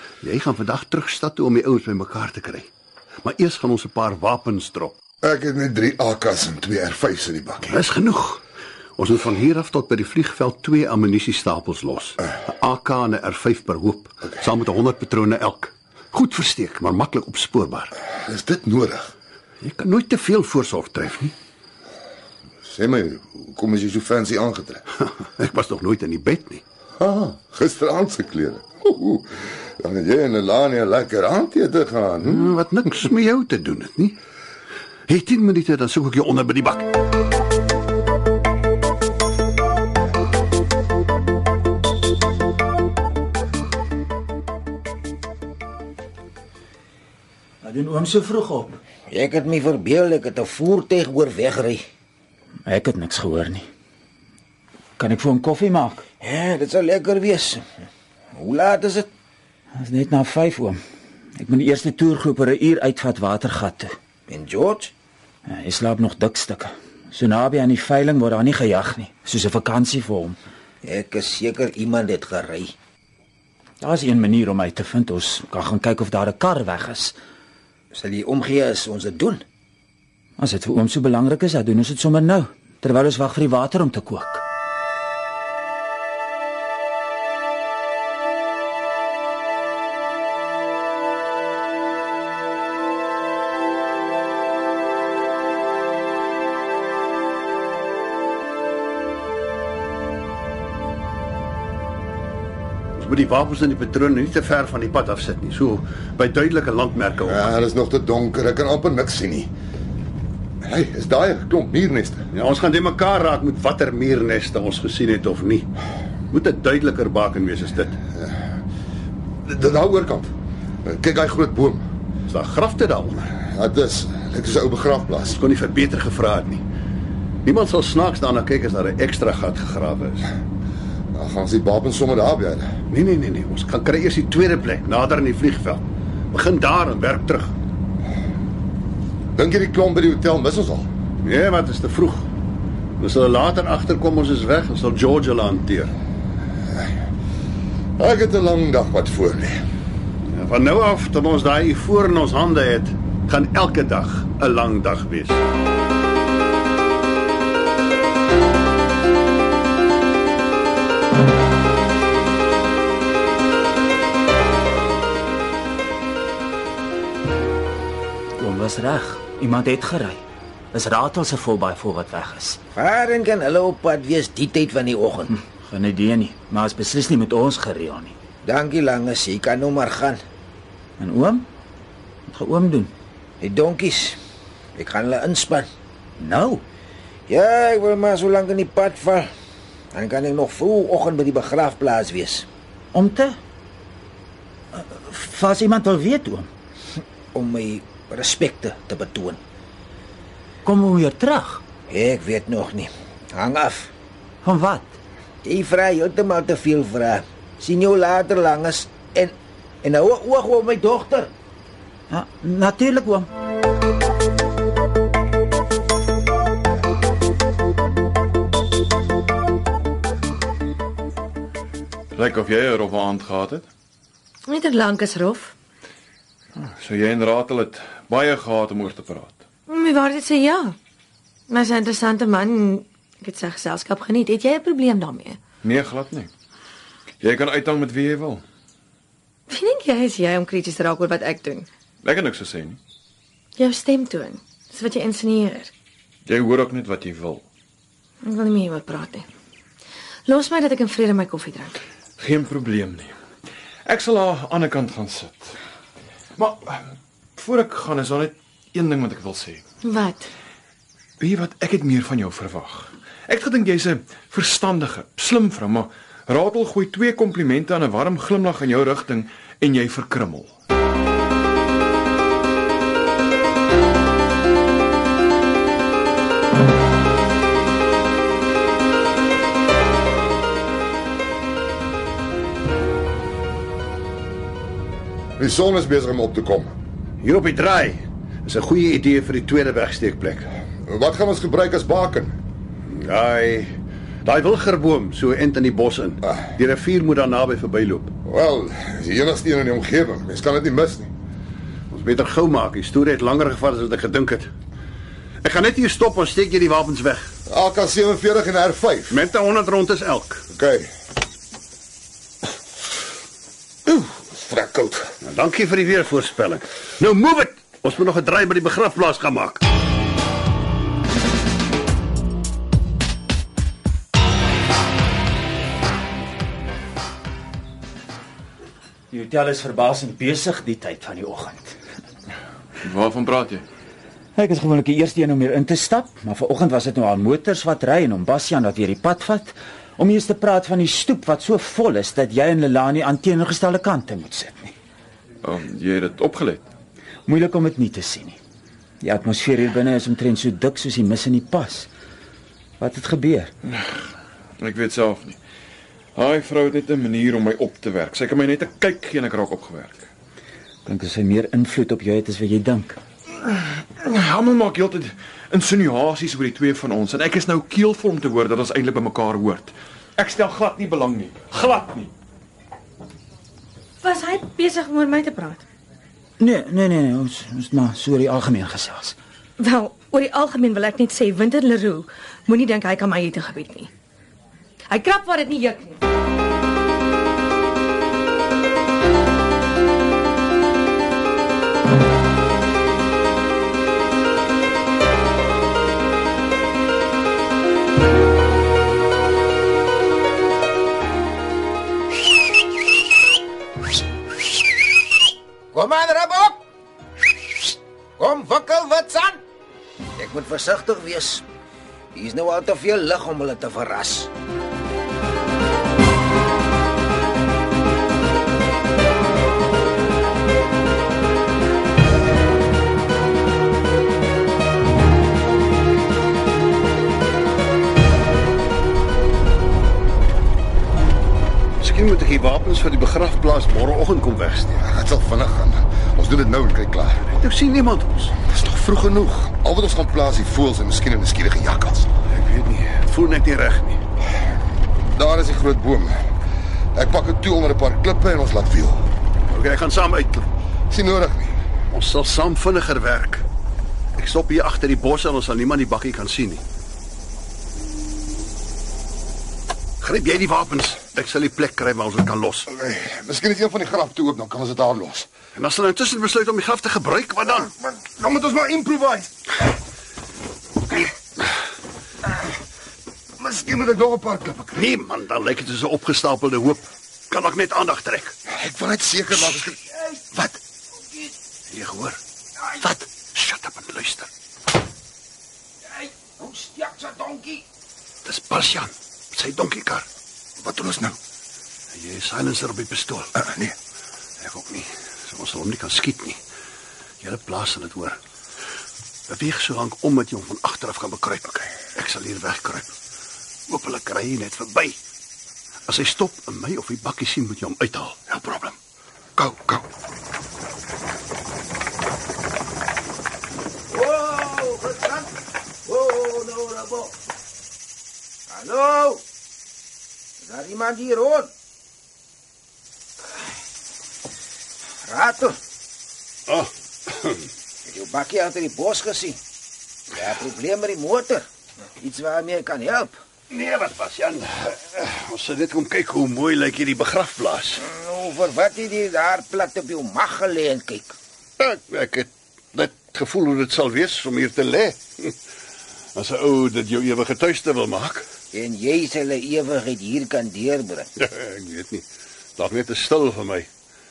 Jy gaan vandag terug stad toe om die ouens bymekaar te kry. Maar eers gaan ons 'n paar wapens drop. Ek het net 3 AK's en 2 R5's in die bak. Dis genoeg. Ons moet van hier af tot by die vliegveld twee ammunisiestapels los. Eh, 'n AK en 'n R5 per hoop, saam met 100 patrone elk. Goed versteek, maar maklik opspoorbaar. ah, Is dit nodig? Jy kan nooit te veel voorsorg tref nie. Sê my, hoekom is jy so fancy aangetrek? Ek was nog nooit in die bed nie. Ah, gisteraand se klere. Oeh, Dan het jy en Elani 'n lekker aandete gaan. Hm? Hmm, Wat niks met jou te doen het nie. Hey 10 minute dan soek ek jou onder by die bak. Wat doen oom so vroeg op? Ek het my verbeel ek het 'n voertuig oor wegry. Ek het niks gehoor nie. Kan ek vir hom koffie maak? Ja, dit sal lekker wees. Hoe laat is dit? Dit is net na 5 oom. Ek moet die eerste toergroep oor 'n uur uitvat watergat toe. En George? Ja, Hy slaap nog dik stukke. So naby aan die veiling word daar nie gejag nie, soos 'n vakansie vir hom. Ek is seker iemand het gery. Daar's een manier om hy te vind. Ons kan gaan kyk of daar 'n kar weg is. Sal jy omgee as ons dit doen? As dit vir oom so belangrik is, dan doen ons dit sommer nou, terwyl ons wag vir die water om te kook. Ons moet die wapens en die patrone nie te ver van die pad af sit nie. So by duidelike landmerke op. Ja, dit is nog te donker. Ek kan amper niks sien nie. Hey, is daai 'n klomp muurneste? Ja, ons gaan dit mekaar raak met watter muurneste ons gesien het of nie. Moet 'n duideliker baken wees as dit. D- d- Daar oorkant. Eh, Kyk daai groot boom. Is daar grafte daaronder? Ja, Dit is dit is 'n ou begraafplaas. Ons kon nie vir beter gevra het nie. Niemand sal snaaks daarna kyk as daar 'n ekstra gat gegrawe is. Dan gaan se wapens sommer daar by. hulle. Nee nee nee nee, ons kan kry eers die tweede plek nader aan die vliegveld. Begin daar en werk terug. Dink jy die klomp by die hotel mis ons al? Nee, wat is te vroeg. Ons sal later agterkom ons is weg, ons sal George hulle hanteer. Ek het 'n lang dag wat voor lê. En Van nou af tot ons daai voor in ons hande het, gaan elke dag 'n lang dag wees. Oom was reg. Iemand het gery. Is ratels se volby voor wat weg is. Waarheen kan hulle op pad wees die tyd van die oggend? Geen idee nie, maar is beslis nie met ons gereël nie. Dankie langes, jy kan nou maar gaan. En oom? Wat gaan oom doen? Die donkies. Ek gaan hulle inspan. Nou. Ja, ek wil maar so lank in die pad val. Dan kan ek nog vroegoggend by die begraafplaas wees. Om te Eh, Vas iemand wil weet oom. om my respekte te betoon. Kom hom weer terug. Ek weet nog nie. Hang af. Van wat? Jy vra heeltemal te veel vrae. Sien jou later langes en en hou 'n oog op my dogter. Ja, natuurlik oom. Lyk of jy er op 'n aand gehad het. Net 'n lankes rof. So jy en Ratel het baie gehad om oor te praat. Mm, My waarheid sê ja. Maar sy 'n interessante man. Ek het sy geselskap geniet. Het jy 'n probleem daarmee? Nee, glad nie. Jy kan uithang met wie jy wil. Wie dink jy is jy om krities te raak oor wat ek doen? Ek kan niks gesê nie. Jou stemtoon, dis wat jy insinieer. Jy hoor ook net wat jy wil. Ek wil nie meer hieroor praat nie. Los my dat ek in vrede my koffie drink. Geen probleem nie. Ek sal haar aan die ander kant gaan sit. Maar eh, voor ek gaan is daar net een ding wat ek wil sê. Wat? Weet jy wat, ek het meer van jou verwag. Ek het gedink jy's 'n verstandige, slim vrou, maar Ratel gooi twee komplimente aan 'n warm glimlag in jou rigting en jy verkrummel. Die son is besig om op te kom. Hier op die draai is 'n goeie idee vir die tweede wegsteekplek. Wat gaan ons gebruik as baken? Daai daai wilgerboom so end in die bos in. Die rivier moet daar naby verbyloop. Wel, dis die enigste een in die omgewing. Mens kan dit nie mis nie. Ons beter gou maak. Die storie het langer gevat as wat ek gedink het. Ek gaan net hier stop en steek jy die wapens weg. AK47 en R5. Met 'n 100 rond is elk. OK. Oeh, vrek koud. Nou, dankie vir die weervoorspelling. Nou move it. Ons moet nog 'n draai by die begrafplaas gaan maak. Die hotel is verbaasend besig die tyd van die oggend. Waarvan praat jy? Ek is gewoonlik die eerste een om hier in te stap, maar vanoggend was dit nou al motors wat ry en om Bastian wat weer die pad vat om eers te praat van die stoep wat so vol is dat jy en Lelani aan teenoorgestelde kante moet sit nie. Um, jy het dit opgelet. Moeilik om dit nie te sien nie. Die atmosfeer hier binne is omtrent so dik soos die mis in die pas. Wat het gebeur? Ek weet self nie. Daai vrou het net 'n manier om my op te werk. Sy kan my net 'n kyk gee en ek raak opgewerk. Dink jy sy meer invloed op jou het as wat jy dink? Hammel maak heeltyd insinuasies oor die twee van ons en ek is nou keelvol om te hoor dat ons eintlik by mekaar hoort. Ek stel glad nie belang nie. Glad nie. Was hy besig om oor my te praat? Nee, nee nee nee, ons ons maar so die algemeen gesels. Wel, oor die algemeen wil ek net sê Winter Leroux moenie dink hy kan my hier te gebied nie. Hy krap waar dit nie juk nie. Kom aan, rap op. Kom, wakkel wat aan. Ek moet versigtig wees. Hier is nou al te veel lig om hulle te verras. Miskien moet ek die wapens vir die begrafplaas môreoggend kom wegsteek. Ja, Ah, dit sal vinnig gaan. Ons doen dit nou en kyk klaar. Ek sien niemand ons. Dis nog vroeg genoeg. Al wat ons gaan plaas die voëls en miskien 'n nuuskierige jakkals. Ek weet nie. Dit voel net nie reg nie. Daar is die groot boom. Ek pak dit toe onder 'n paar klippe en ons laat wiel. Okay, ek gaan saam uitklim. Sien nodig nie. Ons sal saam vinniger werk. Ek stop hier agter die bos en ons sal niemand die bakkie kan sien nie. Gryp jy die wapens. Ek sal die plek kry waar ons dit kan los. Okay, miskien is een van die graf toe oop, dan kan ons dit daar los. En as hulle intussen besluit om die graf te gebruik, wat dan? Maar dan moet ons maar improvise. Miskien moet ek nog 'n paar klippe kry. Nee man, dan lyk dit soos 'n opgestapelde hoop. Kan ek net aandag trek? Ek wil net seker maak ek Wat? Jy hoor? Wat? Shut up en luister. Hoe steek se donkie? Dis Basjan, sy donkiekar. wat doen ons nou? Jy is silencer op die pistool. Uh, nee. Ek ook nie. So ons sal hom nie kan skiet nie. Julle plaas sal dit hoor. Beweeg so lank om dat jy hom van agter af kan bekruip. Okay. Ek sal hier wegkruip. Hoop hulle kry hier net verby. As hy stop en my of die bakkie sien, moet jy hom uithaal. No problem. Go, go. Wow, wat gaan? Wow, nou rabo. Hallo. Is daar iemand hier rond? Rato, Ah, oh, het jou bakkie agter die bos gesien. Jy het 'n probleem met die motor. Iets waarmee ek kan help. nee, wat was Jan? Eh, Ons sal net kom kyk hoe mooi lyk hierdie begrafplaas. Nou, vir wat het jy daar plat op jou mag gelê en kyk? Ek ek het net gevoel hoe dit sal wees om hier te lê. As 'n ou dit jou ewige tuiste wil maak. En jy sal 'n ewigheid hier kan deurbring. Ja, ek weet nie. Dalk net te stil vir my.